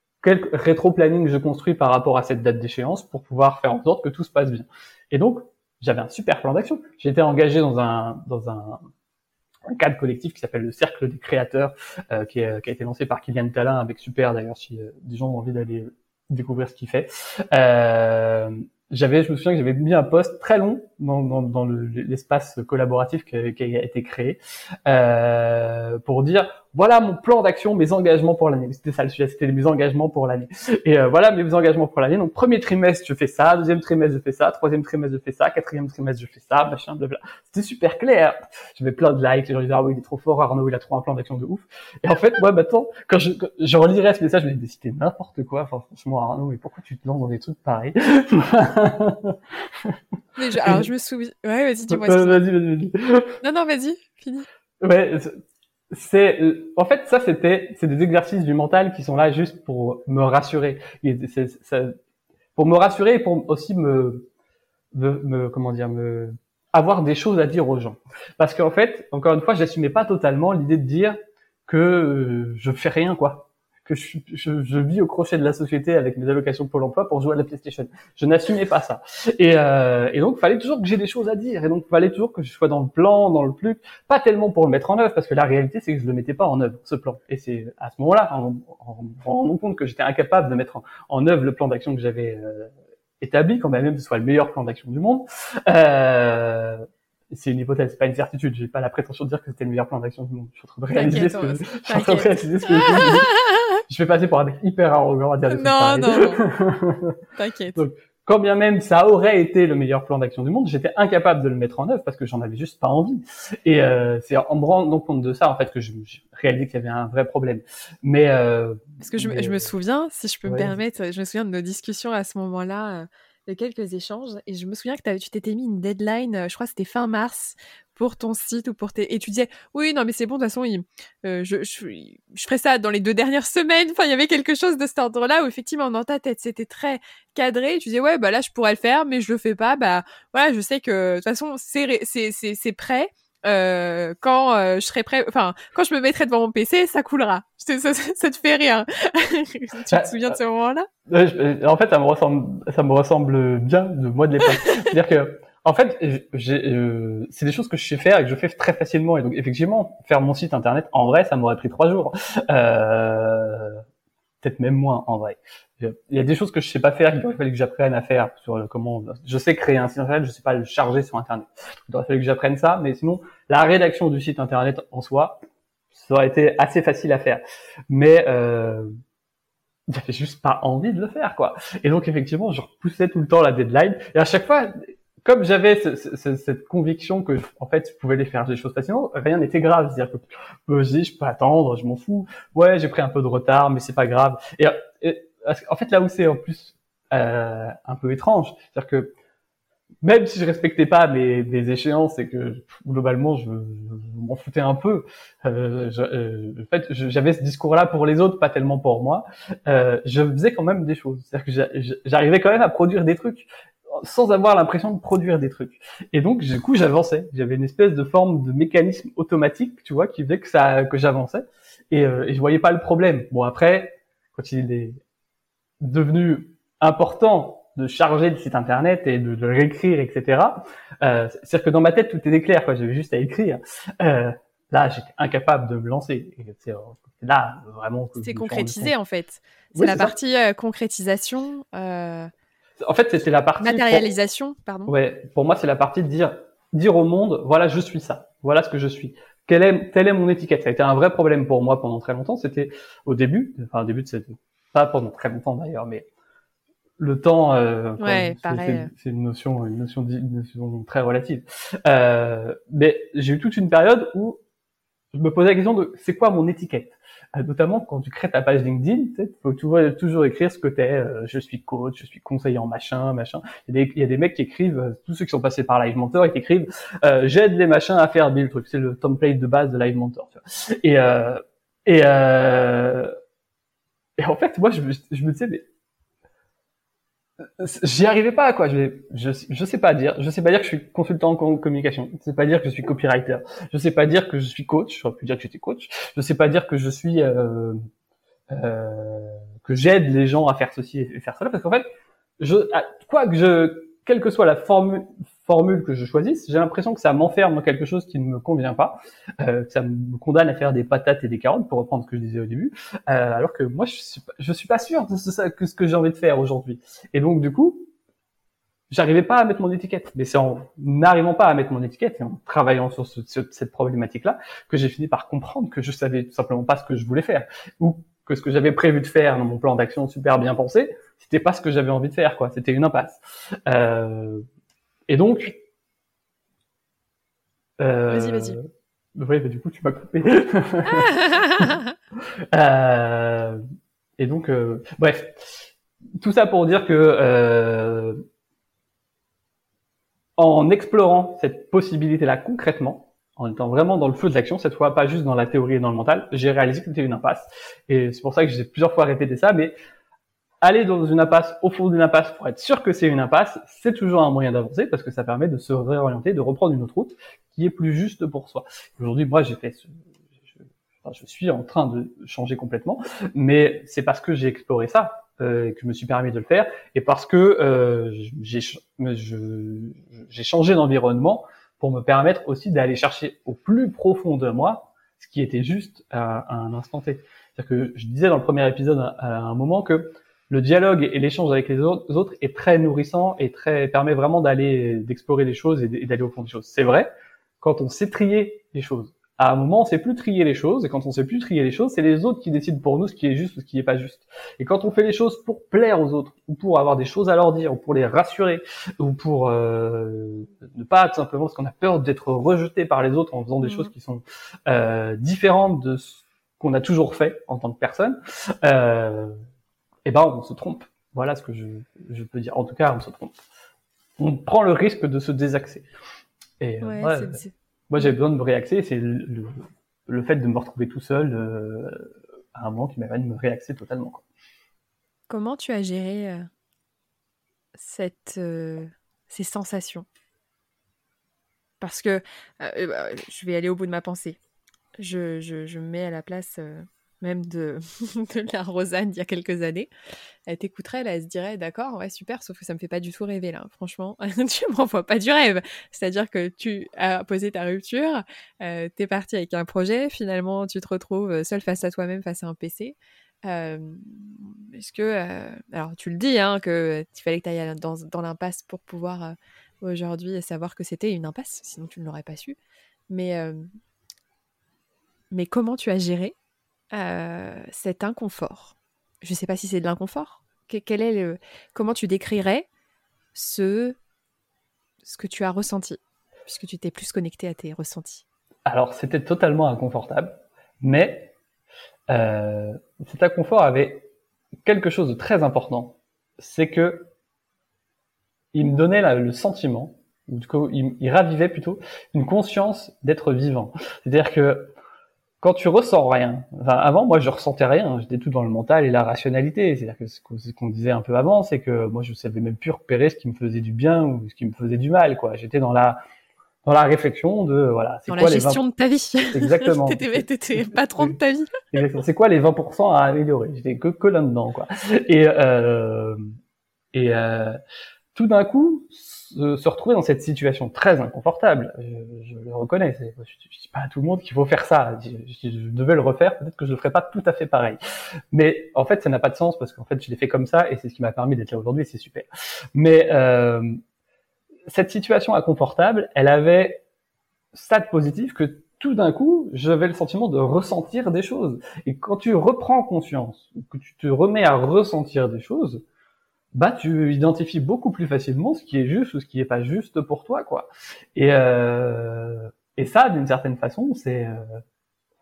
quel rétro-planning je construis par rapport à cette date d'échéance pour pouvoir faire en sorte que tout se passe bien. Et donc, j'avais un super plan d'action. J'étais engagé dans un, dans un, cadre collectif qui s'appelle le Cercle des créateurs, euh, qui, qui, a été lancé par Kylian Talin avec Super d'ailleurs si des gens ont envie d'aller découvrir ce qu'il fait. Euh, j'avais, je me souviens que j'avais mis un post très long dans, l'espace collaboratif qui a, qui a, été créé euh, pour dire voilà mon plan d'action, mes engagements pour l'année. C'était ça le sujet, c'était mes engagements pour l'année. Et euh, voilà mes engagements pour l'année. Donc premier trimestre je fais ça, deuxième trimestre je fais ça, troisième trimestre je fais ça, quatrième trimestre je fais ça, machin, blabla. C'était super clair. J'avais plein de likes, les gens disaient ah oui il est trop fort Arnaud, il a trop un plan d'action de ouf. Et en fait moi maintenant quand je, quand je relirais ce message, je me disais c'était n'importe quoi. Enfin franchement Arnaud, mais pourquoi tu te lances dans des trucs pareils? Mais je, alors je me souviens. Ouais vas-y dis-moi. vas-y vas-y vas-y. Non non vas-y fini. Ouais c'est en fait ça c'était c'est des exercices du mental qui sont là juste pour me rassurer. Pour me rassurer et pour aussi me, me, comment dire me avoir des choses à dire aux gens. Parce qu'en fait encore une fois j'assumais pas totalement l'idée de dire que euh, je fais rien quoi que je, je, je, vis au crochet de la société avec mes allocations Pôle emploi pour jouer à la PlayStation. Je n'assumais pas ça. Et, euh, et donc, il fallait toujours que j'ai des choses à dire. Et donc, il fallait toujours que je sois dans le plan, dans le plus, pas tellement pour le mettre en œuvre, parce que la réalité, c'est que je le mettais pas en œuvre, ce plan. Et c'est à ce moment-là, en, en rendant compte que j'étais incapable de mettre en, en œuvre le plan d'action que j'avais euh, établi, quand même, que ce soit le meilleur plan d'action du monde, euh, c'est une hypothèse, pas une certitude. J'ai pas la prétention de dire que c'était le meilleur plan d'action du monde. Je suis en train de réaliser ce que, je suis en train de réaliser ce que je vais passer pour un mec hyper arrogant à dire des Non, non, non. T'inquiète. Donc, quand bien même ça aurait été le meilleur plan d'action du monde, j'étais incapable de le mettre en œuvre parce que j'en avais juste pas envie. Et euh, c'est en me rendant compte de ça, en fait, que je, je réalisé qu'il y avait un vrai problème. Mais euh, parce que je, je, me souviens, si je peux me permettre, je me souviens de nos discussions à ce moment-là. Euh, de quelques échanges et je me souviens que tu t'étais mis une deadline, euh, je crois que c'était fin mars pour ton site ou pour tes et tu disais oui non mais c'est bon de toute façon euh, je, je, je ferai ça dans les deux dernières semaines enfin il y avait quelque chose de cet ordre là où effectivement dans ta tête c'était très cadré tu disais ouais bah là je pourrais le faire mais je le fais pas bah voilà je sais que de toute façon c'est c'est c'est prêt euh, quand euh, je serai prêt, enfin quand je me mettrai devant mon PC, ça coulera. Ça, ça, ça te fait rien. tu te bah, souviens de ce moment-là? En fait, ça me ressemble, ça me ressemble bien de moi de l'époque. C'est-à-dire que, en fait, euh, c'est des choses que je sais faire et que je fais très facilement. Et donc, effectivement, faire mon site internet, en vrai, ça m'aurait pris trois jours. Euh, peut-être même moins en vrai. Il y a des choses que je sais pas faire, qu'il aurait fallu que j'apprenne à faire sur comment. Je sais créer un site internet, je sais pas le charger sur internet. Il aurait fallu que j'apprenne ça, mais sinon la rédaction du site internet en soi, ça aurait été assez facile à faire. Mais euh, j'avais juste pas envie de le faire, quoi. Et donc effectivement, je repoussais tout le temps la deadline. Et à chaque fois, comme j'avais cette conviction que en fait je pouvais les faire des choses facilement, rien n'était grave. C'est-à-dire que euh, je dis je peux attendre, je m'en fous. Ouais, j'ai pris un peu de retard, mais c'est pas grave. Et, en fait là où c'est en plus euh, un peu étrange, c'est-à-dire que même si je respectais pas mes, mes échéances et que globalement je, je m'en foutais un peu, euh, je, euh, en fait j'avais ce discours-là pour les autres, pas tellement pour moi. Euh, je faisais quand même des choses, c'est-à-dire que j'arrivais quand même à produire des trucs sans avoir l'impression de produire des trucs. Et donc, du coup, j'avançais. J'avais une espèce de forme de mécanisme automatique, tu vois, qui faisait que ça, que j'avançais. Et, euh, et je voyais pas le problème. Bon, après, quand il est devenu important de charger le site internet et de, le réécrire, etc. Euh, C'est-à-dire que dans ma tête, tout était clair, quoi. J'avais juste à écrire. Euh, là, j'étais incapable de me lancer. C'est là, vraiment. C'est concrétisé, en fait. C'est la partie euh, concrétisation. Euh en fait, c'était la partie matérialisation, pardon. Ouais, pour moi, c'est la partie de dire dire au monde, voilà, je suis ça, voilà ce que je suis. Quelle est, telle est mon étiquette. Ça a été un vrai problème pour moi pendant très longtemps. C'était au début, enfin au début de cette, pas pendant très longtemps d'ailleurs, mais le temps, euh, ouais, c'est une notion, une notion, une notion très relative. Euh, mais j'ai eu toute une période où je me posais la question de c'est quoi mon étiquette? Notamment quand tu crées ta page LinkedIn, tu faut tu toujours écrire ce que t'es. Euh, je suis coach, je suis conseiller en machin, machin. Il y a des, il y a des mecs qui écrivent, euh, tous ceux qui sont passés par Live Mentor, ils écrivent euh, j'aide les machins à faire le truc. C'est le template de base de Live Mentor. Tu vois. Et et et en fait, moi, je, je me disais mais J'y arrivais pas, quoi. Je, je, je sais pas dire. Je sais pas dire que je suis consultant en communication. Je sais pas dire que je suis copywriter. Je sais pas dire que je suis coach. J'aurais pu dire que j'étais coach. Je sais pas dire que je suis euh, euh, que j'aide les gens à faire ceci et faire cela, parce qu'en fait, je quoi que je, quelle que soit la forme, formule que je choisisse, j'ai l'impression que ça m'enferme dans quelque chose qui ne me convient pas, euh, que ça me condamne à faire des patates et des carottes, pour reprendre ce que je disais au début, euh, alors que moi, je suis pas, suis pas sûr de ce, que ce que j'ai envie de faire aujourd'hui. Et donc, du coup, j'arrivais pas à mettre mon étiquette. Mais c'est en n'arrivant pas à mettre mon étiquette et en travaillant sur ce, cette problématique-là que j'ai fini par comprendre que je savais tout simplement pas ce que je voulais faire ou que ce que j'avais prévu de faire dans mon plan d'action super bien pensé, c'était pas ce que j'avais envie de faire, quoi. C'était une impasse. Euh, et donc. Euh, vas-y, vas-y. Oui, bah, du coup, tu m'as coupé. euh, et donc, euh, bref, tout ça pour dire que euh, en explorant cette possibilité-là concrètement, en étant vraiment dans le feu de l'action, cette fois pas juste dans la théorie et dans le mental, j'ai réalisé que c'était une impasse. Et c'est pour ça que j'ai plusieurs fois répété ça, mais aller dans une impasse, au fond d'une impasse, pour être sûr que c'est une impasse, c'est toujours un moyen d'avancer parce que ça permet de se réorienter, de reprendre une autre route qui est plus juste pour soi. Aujourd'hui, moi, j'ai fait, je, je, suis en train de changer complètement, mais c'est parce que j'ai exploré ça euh, que je me suis permis de le faire et parce que euh, j'ai changé d'environnement pour me permettre aussi d'aller chercher au plus profond de moi ce qui était juste à un instant T. C'est-à-dire que je disais dans le premier épisode à un moment que le dialogue et l'échange avec les autres est très nourrissant et très permet vraiment d'aller d'explorer les choses et d'aller au fond des choses. C'est vrai quand on sait trier les choses. À un moment, on sait plus trier les choses et quand on sait plus trier les choses, c'est les autres qui décident pour nous ce qui est juste ou ce qui est pas juste. Et quand on fait les choses pour plaire aux autres ou pour avoir des choses à leur dire ou pour les rassurer ou pour euh, ne pas tout simplement parce qu'on a peur d'être rejeté par les autres en faisant des mmh. choses qui sont euh, différentes de ce qu'on a toujours fait en tant que personne, euh, eh ben on se trompe. Voilà ce que je, je, peux dire. En tout cas, on se trompe. On prend le risque de se désaxer. Et euh, moi, j'ai besoin de me réaxer. C'est le, le, fait de me retrouver tout seul euh, à un moment qui m'amène de me réaxer totalement. Quoi. Comment tu as géré euh, cette, euh, ces sensations? Parce que je vais aller au bout de ma pensée. Je, je, je me mets à la place même de, la Rosanne d'il y a quelques années, elle t'écouterait, elle se dirait d'accord, ouais, super, sauf que ça me fait pas du tout rêver là. Franchement, tu m'envoies pas du rêve. C'est-à-dire que tu as posé ta rupture, euh, t'es parti avec un projet, finalement tu te retrouves seul face à toi-même, face à un PC. Euh, Est-ce que, euh, alors tu le dis, hein, que il fallait que tu ailles dans, dans l'impasse pour pouvoir euh, aujourd'hui savoir que c'était une impasse, sinon tu ne l'aurais pas su. Mais, euh, mais comment tu as géré euh, cet inconfort. Je ne sais pas si c'est de l'inconfort. Quel est le, comment tu décrirais ce, ce que tu as ressenti, puisque tu t'es plus connecté à tes ressentis? Alors, c'était totalement inconfortable, mais euh, cet inconfort avait quelque chose de très important. C'est que il me donnait le sentiment, ou il, il ravivait plutôt une conscience d'être vivant. C'est-à-dire que quand tu ressens rien, enfin, avant, moi, je ressentais rien. J'étais tout dans le mental et la rationalité. C'est-à-dire que ce qu'on disait un peu avant, c'est que moi, je savais même plus repérer ce qui me faisait du bien ou ce qui me faisait du mal, quoi. J'étais dans la, dans la réflexion de, voilà. Dans la gestion de ta vie. Exactement. t'étais, patron de ta vie. C'est quoi les 20% à améliorer? J'étais que, que là-dedans, quoi. Et, euh, et, euh, tout d'un coup, se, retrouver dans cette situation très inconfortable. Je, je le reconnais. Je, je dis pas à tout le monde qu'il faut faire ça. Je, je devais le refaire, peut-être que je le ferais pas tout à fait pareil. Mais en fait, ça n'a pas de sens parce qu'en fait, je l'ai fait comme ça et c'est ce qui m'a permis d'être là aujourd'hui. C'est super. Mais euh, cette situation inconfortable, elle avait ça de positif que tout d'un coup, j'avais le sentiment de ressentir des choses. Et quand tu reprends conscience, que tu te remets à ressentir des choses, bah tu identifies beaucoup plus facilement ce qui est juste ou ce qui est pas juste pour toi quoi. Et euh, et ça d'une certaine façon c'est euh,